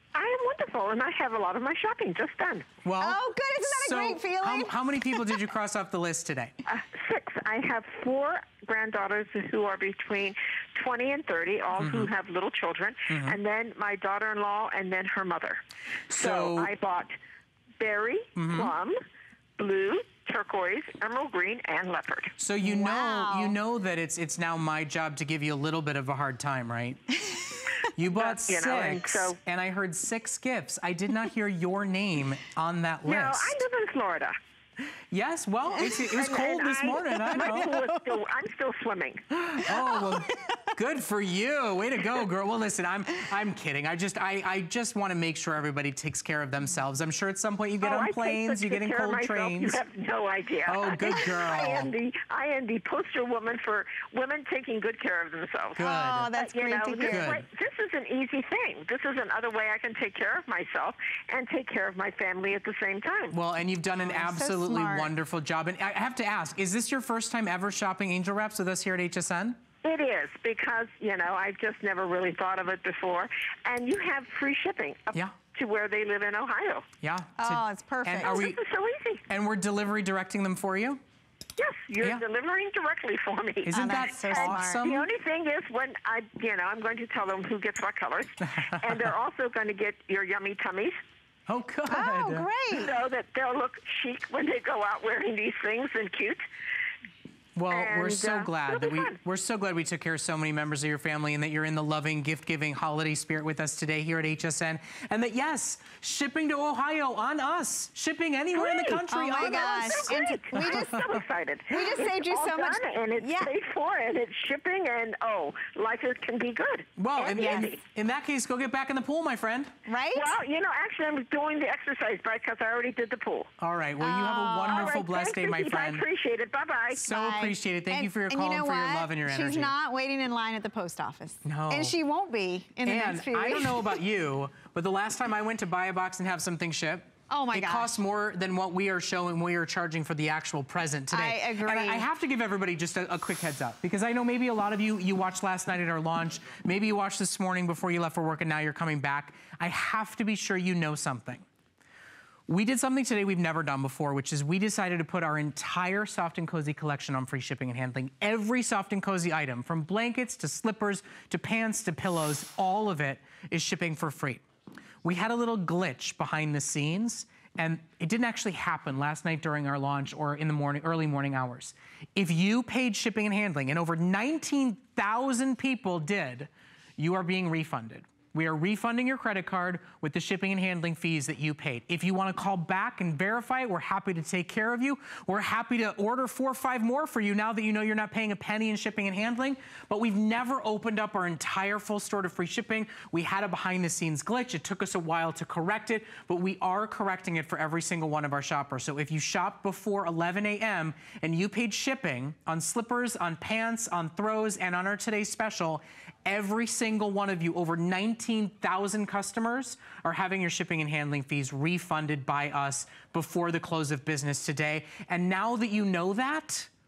I am wonderful, and I have a lot of my shopping just done. Well, Oh, good. Isn't that a great feeling? How, how many people did you cross off the list today? Uh, six. I have four granddaughters who are between 20 and 30, all Mm-hmm. who have little children, and then my daughter-in-law, and then her mother. So- So, I bought berry, Mm-hmm. plum, blue, turquoise, emerald green, and leopard. So you Wow. know, you know that it's it's now my job to give you a little bit of a hard time, right? You bought you six, know, and so- and I heard six gifts. I did not hear your name on that list. No, I live in Florida. Yes, well, it's, it was And- cold and this I- morning. I my know. pool is still, I'm still swimming. Oh, well, good for you. Way to go, girl. Well, listen, I'm I'm kidding. I just I, I just want to make sure everybody takes care of themselves. I'm sure at some point you get Oh, on take planes, you get in care of cold myself, trains. You have no idea. Oh, good girl. I am the I am the poster woman for women taking good care of themselves. Good. Oh, that's you great know, to this, hear. Good. way- this is an easy thing. This is another way I can take care of myself and take care of my family at the same time. Well, and you've done an Oh, absolutely smart. wonderful job. And I have to ask, is this your first time ever shopping Angel Wraps with us here at HSN? It is because you know I've just never really thought of it before, and you have free shipping up Yeah. to where they live in Ohio. Yeah. Oh, it's And perfect. are Oh, we? this is so easy. And we're delivery directing them for you. Yes, you're Yeah. delivering directly for me. Isn't oh, that so smart. awesome? The only thing is when I, you know, I'm going to tell them who gets what colors, and they're also going to get your yummy tummies Oh, good. Oh, great. so that they'll look chic when they go out wearing these things and cute. Well, we're so uh, glad that we fun. we're so glad we took care of so many members of your family and that you're in the loving, gift-giving holiday spirit with us today here at HSN. And that yes, shipping to Ohio on us, shipping anywhere in the country Oh my on gosh. us. So And great. we I'm just- so excited. we just It's saved you so much- done, and it's Yeah. paid for, and it's shipping, and oh, life can be good. Well, and in, in, in that case, go get back in the pool, my friend. Right? Well, you know, actually, I'm doing the exercise because I already did the pool. All right. Well, you have a Oh. Wonderful, right, blessed thanks, day, my Vicki. friend. I appreciate it. Bye bye. So Bye. Appreciated. Thank And- you for your and call you and know for your love and your energy. She's not waiting in line at the post office. No. And she won't be in the And next few weeks. I don't know about you, but the last time I went to buy a box and have something shipped, Oh my god. it gosh. costs more than what we are showing, we are charging for the actual present today. I agree. And I, I have to give everybody just a, a quick heads up because I know maybe a lot of you, you watched last night at our launch, maybe you watched this morning before you left for work and now you're coming back. I have to be sure you know something. We did something today we've never done before, which is we decided to put our entire soft and cozy collection on free shipping and handling. Every soft and cozy item, from blankets to slippers to pants to pillows, all of it is shipping for free. We had a little glitch behind the scenes, and it didn't actually happen last night during our launch or in the morning, early morning hours. If you paid shipping and handling, and over 19,000 people did, you are being refunded. We are refunding your credit card with the shipping and handling fees that you paid. If you want to call back and verify it, we're happy to take care of you. We're happy to order four or five more for you now that you know you're not paying a penny in shipping and handling. But we've never opened up our entire full store to free shipping. We had a behind the scenes glitch. It took us a while to correct it, but we are correcting it for every single one of our shoppers. So if you shop before 11 a.m. and you paid shipping on slippers, on pants, on throws, and on our today's special, Every single one of you, over 19,000 customers, are having your shipping and handling fees refunded by us before the close of business today. And now that you know that,